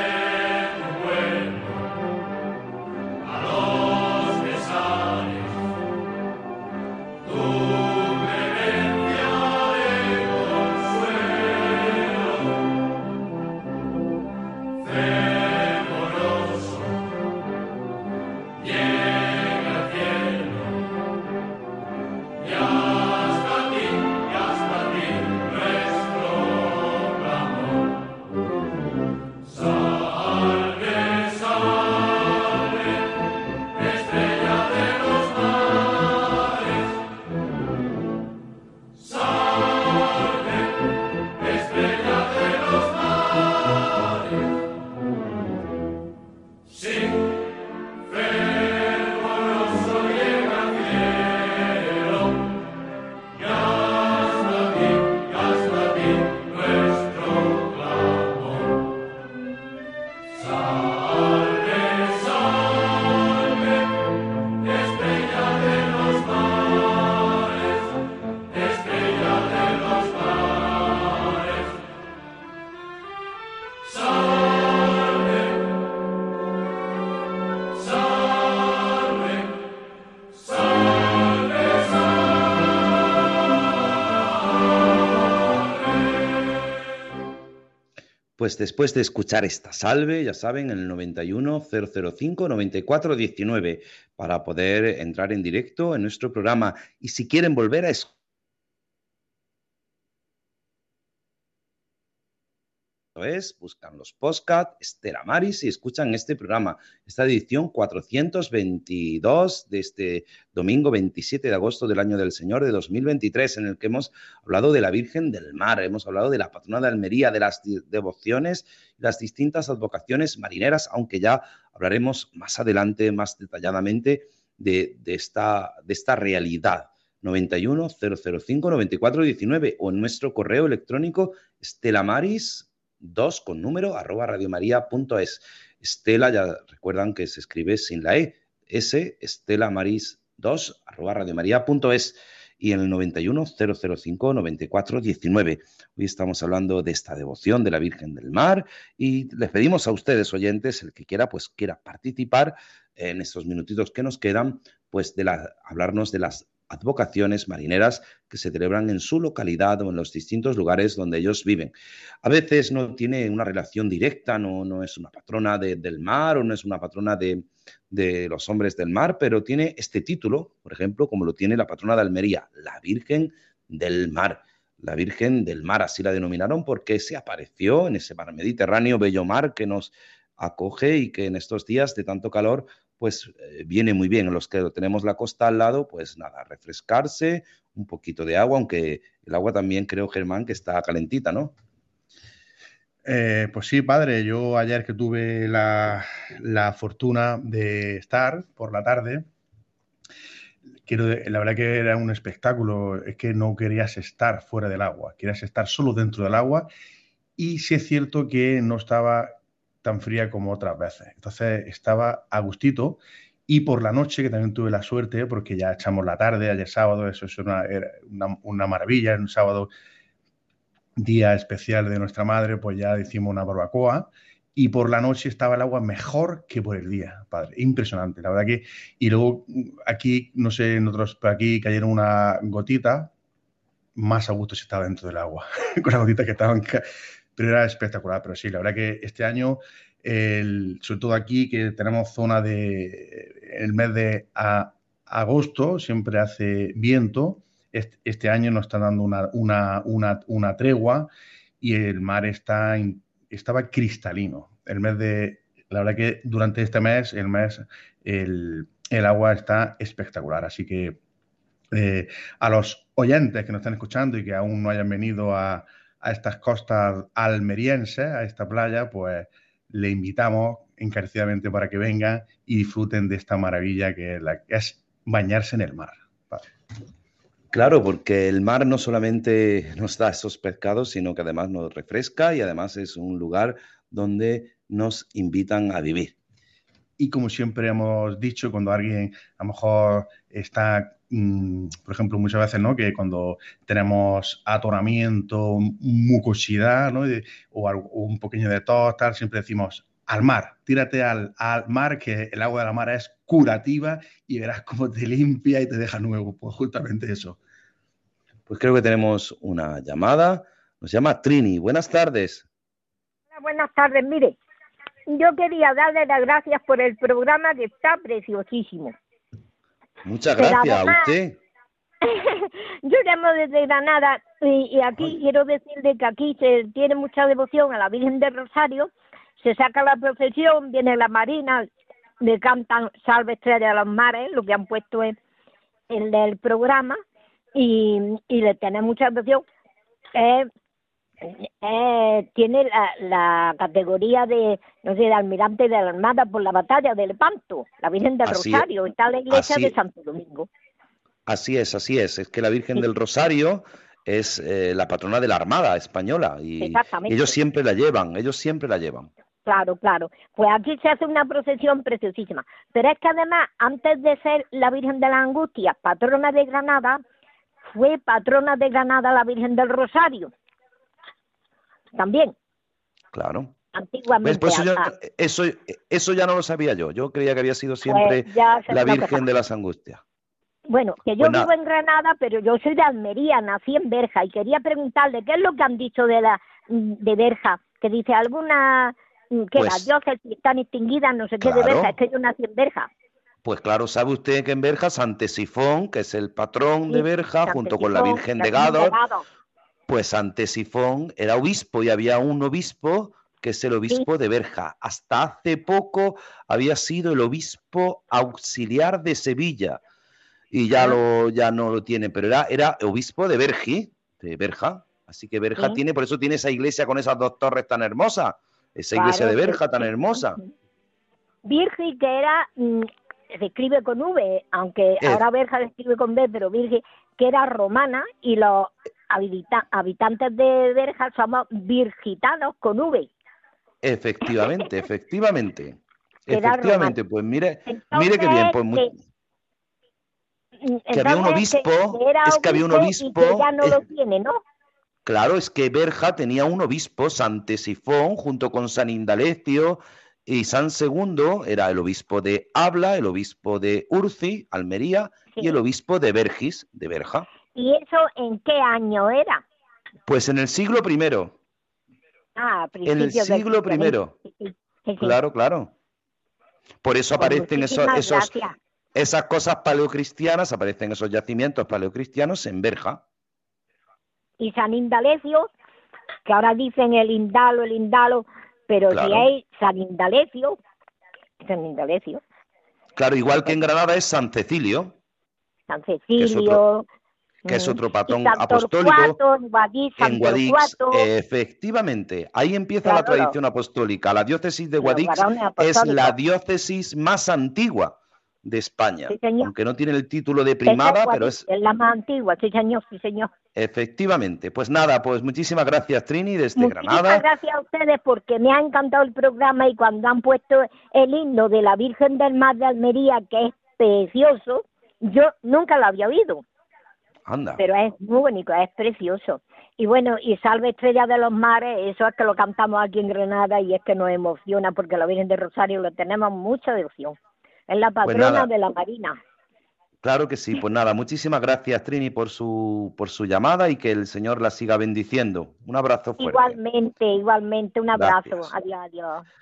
Pues después de escuchar esta salve, ya saben, en el 91 005 94 19 para poder entrar en directo en nuestro programa. Y si quieren volver a escuchar es, buscan los podcast Estela Maris y escuchan este programa, esta edición 422 de este domingo 27 de agosto del año del Señor de 2023, en el que hemos hablado de la Virgen del Mar, hemos hablado de la patrona de Almería, de las devociones las distintas advocaciones marineras, aunque ya hablaremos más adelante, más detalladamente, de, esta, de esta realidad. 91 005 94 19 o en nuestro correo electrónico estelamaris 2 con número arroba radiomaria.es. Estela, ya recuerdan que se escribe sin la E, S, Estela Maris 2 arroba radiomaria.es y en el 91 005 94 19. Hoy estamos hablando de esta devoción de la Virgen del Mar y les pedimos a ustedes oyentes, el que quiera, pues quiera participar en estos minutitos que nos quedan, pues de la, hablarnos de las advocaciones marineras que se celebran en su localidad o en los distintos lugares donde ellos viven. A veces no tiene una relación directa, no, no es una patrona del mar o no es una patrona de, de los hombres del mar, pero tiene este título, por ejemplo, como lo tiene la patrona de Almería, la Virgen del Mar. La Virgen del Mar, así la denominaron porque se apareció en ese mar Mediterráneo, bello mar que nos acoge y que en estos días de tanto calor pues eh, viene muy bien. En los que tenemos la costa al lado, pues nada, refrescarse, un poquito de agua, aunque el agua también creo, Germán, que está calentita, ¿no? Eh, pues sí, padre, yo ayer que tuve la, fortuna de estar por la tarde quiero, la verdad que era un espectáculo, es que no querías estar fuera del agua, querías estar solo dentro del agua y sí es cierto que no estaba tan fría como otras veces. Entonces estaba a gustito y por la noche, que también tuve la suerte, porque ya echamos la tarde, ayer sábado, eso es una, una, una maravilla, un sábado día especial de nuestra madre, pues ya hicimos una barbacoa y por la noche estaba el agua mejor que por el día, padre. Impresionante, la verdad que. Y luego aquí, no sé, en otros, aquí cayeron una gotita, más a gusto si estaba dentro del agua, con las gotitas que estaban. Pero era espectacular, pero sí, la verdad que este año, el, sobre todo aquí, que tenemos zona de. El mes de agosto siempre hace viento. Este, año nos está dando una, una, una, una tregua y el mar está estaba cristalino. El mes de, la verdad que durante este mes, el mes, el, agua está espectacular. Así que eh, a los oyentes que nos están escuchando y que aún no hayan venido a, estas costas almerienses, a esta playa, pues le invitamos encarecidamente para que vengan y disfruten de esta maravilla que es, bañarse en el mar. Claro, porque el mar no solamente nos da esos pescados, sino que además nos refresca y además es un lugar donde nos invitan a vivir. Y como siempre hemos dicho, cuando alguien a lo mejor está, mm, por ejemplo, muchas veces, ¿no? Que cuando tenemos atoramiento, mucosidad, ¿no? o, un pequeño de tos, tal, siempre decimos al mar, tírate al, al, mar, que el agua de la mar es curativa y verás cómo te limpia y te deja nuevo. Pues justamente eso. Pues creo que tenemos una llamada. Nos llama Trini. Buenas tardes. buenas tardes. Mire, yo quería darle las gracias por el programa que está preciosísimo. Muchas gracias a usted. yo llamo desde Granada y, aquí quiero decirle que aquí se tiene mucha devoción a la Virgen del Rosario se saca la procesión, viene la marina, le cantan Salve Estrella de los Mares, lo que han puesto en, el programa, y, le tiene mucha atención. Eh, eh, tiene la, categoría de, no sé, de almirante de la Armada por la batalla de Lepanto, la Virgen del Rosario, está la iglesia de Santo Domingo. Así es, así es, es que la Virgen del Rosario es eh, la patrona de la Armada española y ellos siempre la llevan, ellos siempre la llevan. Claro, claro. Pues aquí se hace una procesión preciosísima. Pero es que además, antes de ser la Virgen de la Angustia, patrona de Granada, fue patrona de Granada la Virgen del Rosario. También. Claro. Antiguamente. Pues eso, eso, ya no lo sabía yo. Yo creía que había sido siempre pues la Virgen de las Angustias. Bueno, que yo pues vivo en Granada, pero yo soy de Almería, nací en Berja y quería preguntarle qué es lo que han dicho de la de Berja, que dice alguna que las pues dioses están extinguidas, no sé qué de Berja, es que yo nací en Berja. Pues claro, sabe usted que en Berja Santesifón, que es el patrón de Berja, junto con la Virgen de Gádor, pues Santesifón era obispo y había un obispo que es el obispo de Berja. Hasta hace poco había sido el obispo auxiliar de Sevilla y ya, lo, ya no lo tiene, pero era, era obispo de Bergi, de Berja. Así que Berja tiene, por eso tiene esa iglesia con esas dos torres tan hermosas esa iglesia de Berja tan hermosa. Virgi, que era, mm, se escribe con V, aunque ahora Berja se escribe con B, pero Virgi, que era romana y los habitantes de Berja somos virgitanos con V. Efectivamente, efectivamente. efectivamente, pues mire, mire qué bien, pues muy... que, había un obispo, es que había un obispo, que ya no lo tiene, ¿no? Claro, es que Berja tenía un obispo, San Tesifón, junto con San Indalecio, y San Segundo era el obispo de Habla, el obispo de Urci, Almería, y el obispo de Bergis, de Berja. ¿Y eso en qué año era? Pues en el siglo primero. Ah, En el siglo primero. claro, claro. Por eso pues aparecen esos, esos, esas cosas paleocristianas, aparecen esos yacimientos paleocristianos en Berja y San Indalecio, que ahora dicen el Indalo, el Indalo, pero si hay San Indalecio, San Indalecio. Claro, igual que en Granada es San Cecilio. San Cecilio. Que es otro, mm, patrón apostólico. en Guadix, efectivamente. Ahí empieza la tradición apostólica. La diócesis de Guadix es la diócesis más antigua de España. Sí, señor. Aunque no tiene el título de primada, pero es... Es la más antigua, sí señor, sí señor. Efectivamente. Pues nada, pues muchísimas gracias Trini desde Muchísimas Granada. gracias a ustedes porque me ha encantado el programa y cuando han puesto el himno de la Virgen del Mar de Almería, que es precioso, yo nunca lo había oído, Anda. pero es muy bonito, es precioso. Y bueno, y Salve Estrella de los Mares, eso es que lo cantamos aquí en Granada y es que nos emociona porque la Virgen de Rosario le tenemos mucha devoción. Es la Pues patrona de la Marina. Claro que sí, pues nada, muchísimas gracias Trini por su, por su llamada y que el Señor la siga bendiciendo. Un abrazo fuerte. Igualmente, igualmente, un abrazo. Gracias. Adiós, adiós.